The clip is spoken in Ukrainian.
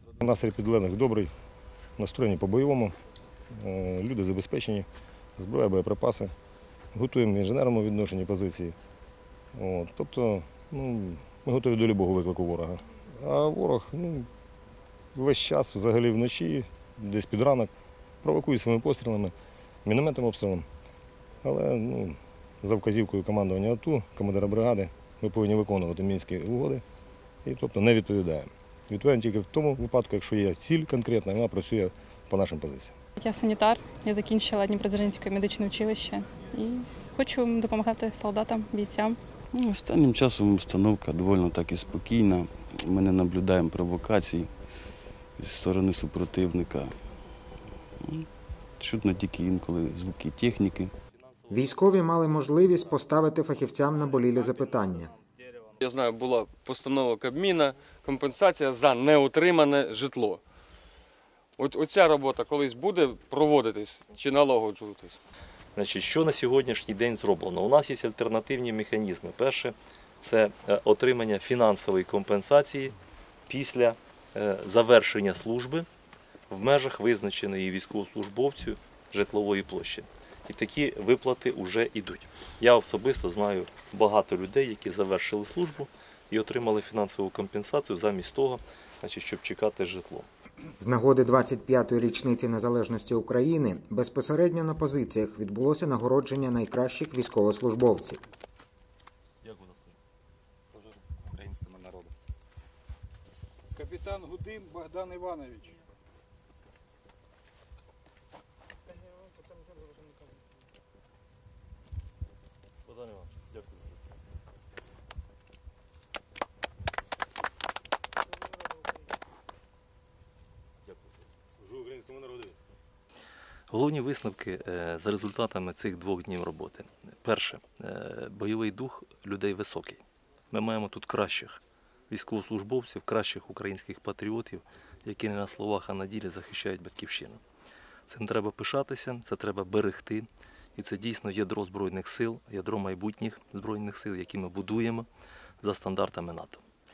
Настрій підлених добрий, настроєні по-бойовому, е, люди забезпечені, зброя, боєприпаси, готуємо інженерному відношенні позиції. От, тобто ну, ми готові до любого виклику ворога. А ворог ну, весь час, взагалі вночі, десь під ранок, провокує своїми пострілами, мінометним обстрілом. Але ну, за вказівкою командування АТУ, командира бригади, ми повинні виконувати мінські угоди і тобто не відповідаємо. Відповідаємо тільки в тому випадку, якщо є ціль конкретна, вона працює по нашим позиціям. Я санітар, я закінчила Дніпродзержинське медичне училище і хочу допомагати солдатам, бійцям. Ну, Останнім часом установка доволі так і спокійна. Ми не наблюдаємо провокацій зі сторони супротивника. Чутно тільки інколи звуки техніки. Військові мали можливість поставити фахівцям наболілі запитання. Я знаю, була постанова Кабміна, компенсація за неотримане житло. От оця робота колись буде проводитись чи налагоджуватись? Значить, що на сьогоднішній день зроблено? У нас є альтернативні механізми. Перше це е, отримання фінансової компенсації після е, завершення служби в межах визначеної військовослужбовцю житлової площі. І такі виплати вже йдуть. Я особисто знаю багато людей, які завершили службу і отримали фінансову компенсацію замість того, щоб чекати житло. З нагоди 25-ї річниці незалежності України безпосередньо на позиціях відбулося нагородження найкращих військовослужбовців. Українському народу. Капітан Гудим Богдан Іванович. Служу українському народу. Головні висновки е, за результатами цих двох днів роботи. Перше, е, бойовий дух людей високий. Ми маємо тут кращих військовослужбовців, кращих українських патріотів, які не на словах, а на ділі захищають батьківщину. Цим треба пишатися, це треба берегти. І це дійсно ядро Збройних сил, ядро майбутніх Збройних сил, які ми будуємо за стандартами НАТО.